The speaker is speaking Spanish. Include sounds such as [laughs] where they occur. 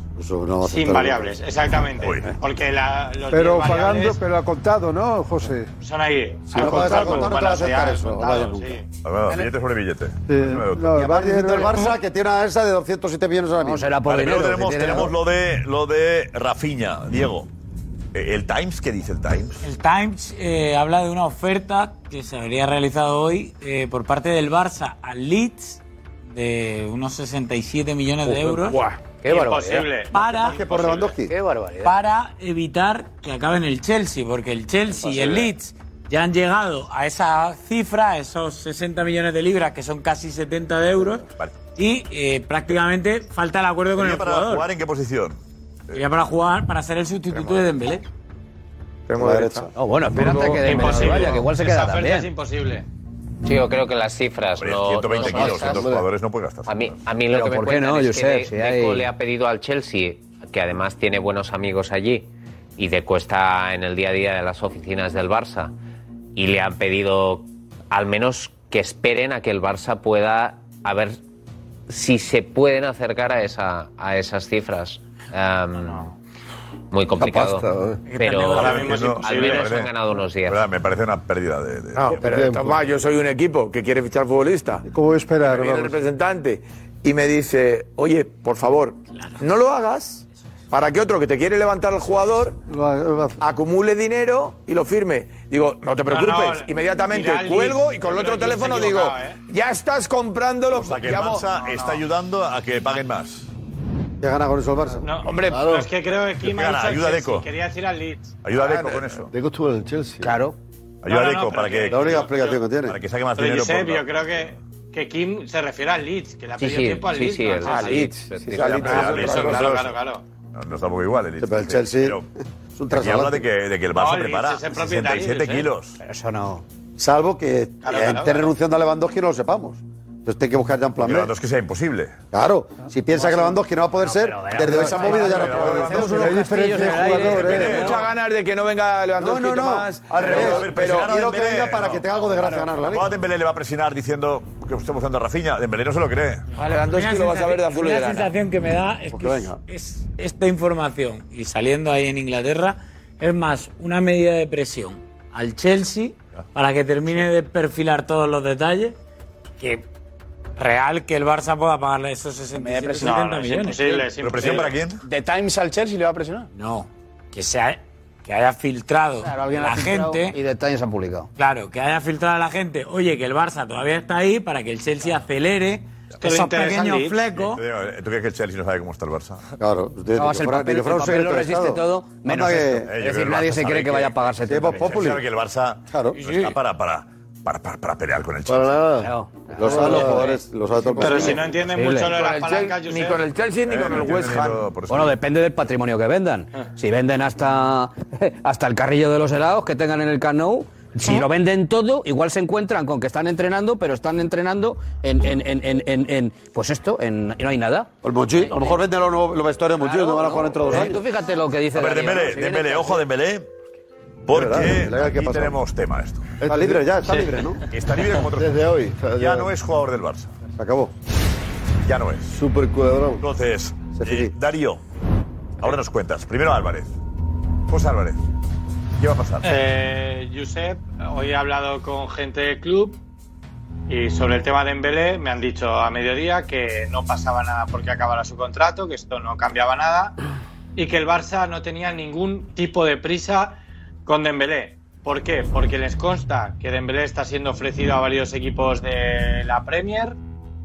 Sin variables, exactamente. Porque la, los Pero 10 pagando, variables pero ha contado, ¿no, José? son ahí. Si al no pagas al contado, no te contar, pues, bueno, va a aceptar ya eso, al no contado, vaya nunca. sí. A ver, billete sobre billete. y aparte diciendo el Barça que tiene a esta de 207 millones ahora mismo. No será Vale, pero tenemos, tenemos lo de lo de Rafinha, Diego. Eh, ¿El Times qué dice el Times? El Times eh, habla de una oferta que se habría realizado hoy eh, por parte del Barça al Leeds de unos 67 millones de euros. ¡Qué barbaridad! Para, ¡Qué barbaridad! para evitar que acabe en el Chelsea, porque el Chelsea y el Imposible. Leeds ya han llegado a esa cifra, a esos 60 millones de libras, que son casi 70 de euros, y eh, prácticamente falta el acuerdo con el para jugador. jugar en qué posición? Sería para jugar, para ser el sustituto de Dembélé. Tengo la derecha. Oh, bueno, espérate que Dembélé no vaya, que igual se queda también. imposible. Sí, yo creo que las cifras Hombre, no. 120 no kilos, pasan. entonces jugadores no puede gastar. A mí, a mí lo Pero que me ¿por qué cuentan no, es que Josep? De- Si Deco hay- le ha pedido al Chelsea, que además tiene buenos amigos allí y Deco está en el día a día de las oficinas del Barça, y le han pedido al menos que esperen a que el Barça pueda a ver si se pueden acercar a esa a esas cifras. Em, Muy complicado. Pero Ahora mismo es al imposible, menos parece. han ganado unos días. me parece una pérdida de. de- No, pero pues. tiempo. Tomás, yo soy un equipo que quiere fichar futbolista. ¿Cómo esperar? Me viene el representante y me dice, oye, por favor, no lo hagas para que otro que te quiere levantar al jugador acumule dinero y lo firme. Digo, no te preocupes, No, no, inmediatamente mira, cuelgo Liz, y con el pero otro Liz se ha teléfono digo, equivocado, ¿eh? ya estás comprando los... O sea, que el Barça está ayudando a que paguen más. Ya gana con eso el Barça. No, hombre, Claro. pero es que creo que aquí me ha Gana, dicho el ayuda a Chelsea. Deco. Quería decir al Leeds. Ayuda a Deco con eso. Deco estuvo en el Chelsea. Claro. No, Ayuda a no, Deco no, para pero que. que- La única explicación que tiene. Para que saque más Pero dinero. Josep, por- yo creo que, que Kim se refiere al Leeds, que le ha Sí, pedido sí, tiempo al sí, Leeds. sí, ¿no? el- al Leeds. Ah, Sí, sí, claro, al claro, Leeds, claro, claro. claro, claro. No, no está muy igual el Leeds. Pero el Chelsea Pero es un aquí habla traslado. de que, de que el No, Barça el prepara Leeds es el propietario, 67 sí. kilos. Pero eso no. Salvo que esté renunciando a Lewandowski y no lo sepamos. Entonces tiene que buscar ya un plan B. Lewandowski sea imposible. Claro, si piensa que Lewandowski no va a poder ser, desde hoy se ha movido ya no puede ser. Hay diferencia de jugadores, ¿eh? muchas ganas de que no venga Lewandowski No, no, no. Tomás. Al revés, pero quiero que venga para que tenga algo de gracia ganar la liga. Ahora Dembélé le va a presionar diciendo que está buscando a Rafinha. Dembélé no se lo cree. A Lewandowski lo vas a ver de azul y de La grana. sensación que me da Pues es que es- es esta información, y saliendo ahí en Inglaterra, es más una medida de presión al Chelsea para que termine de perfilar todos los detalles que Real que el Barça pueda pagarle esos 60 No, no, es imposible, es ¿Pero presión imposible. ¿De Times al Chelsea le va a presionar? No, que, sea, que haya filtrado Claro, alguien lo la ha filtrado gente. Y detalles han publicado. Claro, que haya filtrado a la gente, oye, que el Barça todavía está ahí para que el Chelsea acelere esos pequeños flecos. Te digo, eh, ¿Tú crees que el Chelsea no sabe cómo está el Barça? Claro. No, No, es es el papel, el papel lo resiste todo, menos esto. Es decir, nadie se cree Eh, que vaya a pagar 70 millones. Sabe que el Barça no está para, para, para, para, para pelear con el Chelsea. Claro. Lo saben los jugadores, lo sabe todo el Pero mundo. si no entienden mucho lo de Con las el palancas, Chelsea- Josep. Eh, Bueno, depende del patrimonio que vendan. Si venden hasta, [laughs] hasta el carrillo de los helados que tengan en el cano, si lo venden todo, igual se encuentran con que están entrenando, pero están entrenando en, en, en, en, en- en- pues esto, en, no hay nada. El Pues Mochi, a lo mejor vende los, nuevos- los vestuarios de Mochi, no van a jugar dentro de dos Eh, años. Tú fíjate lo que dice A ver, Darío, Dembélé, ¿no? Si viene Dembélé, todo- ojo Dembélé, porque Dembélé, ¿qué aquí pasó? tenemos tema esto. Está libre ya, está libre, ¿no? Está libre como otros. Este Desde hoy. Ya no es jugador del Barça. Se acabó. Ya no es. Super cuadrón. Entonces, eh, Darío, ahora nos cuentas. Primero Álvarez. José Álvarez. ¿Qué va a pasar? Eh, Josep, hoy he hablado con gente del club y sobre el tema de Embelé me han dicho a mediodía que no pasaba nada porque acabara su contrato, que esto no cambiaba nada y que el Barça no tenía ningún tipo de prisa con Dembélé. ¿Por qué? Porque les consta que Dembélé está siendo ofrecido a varios equipos de la Premier.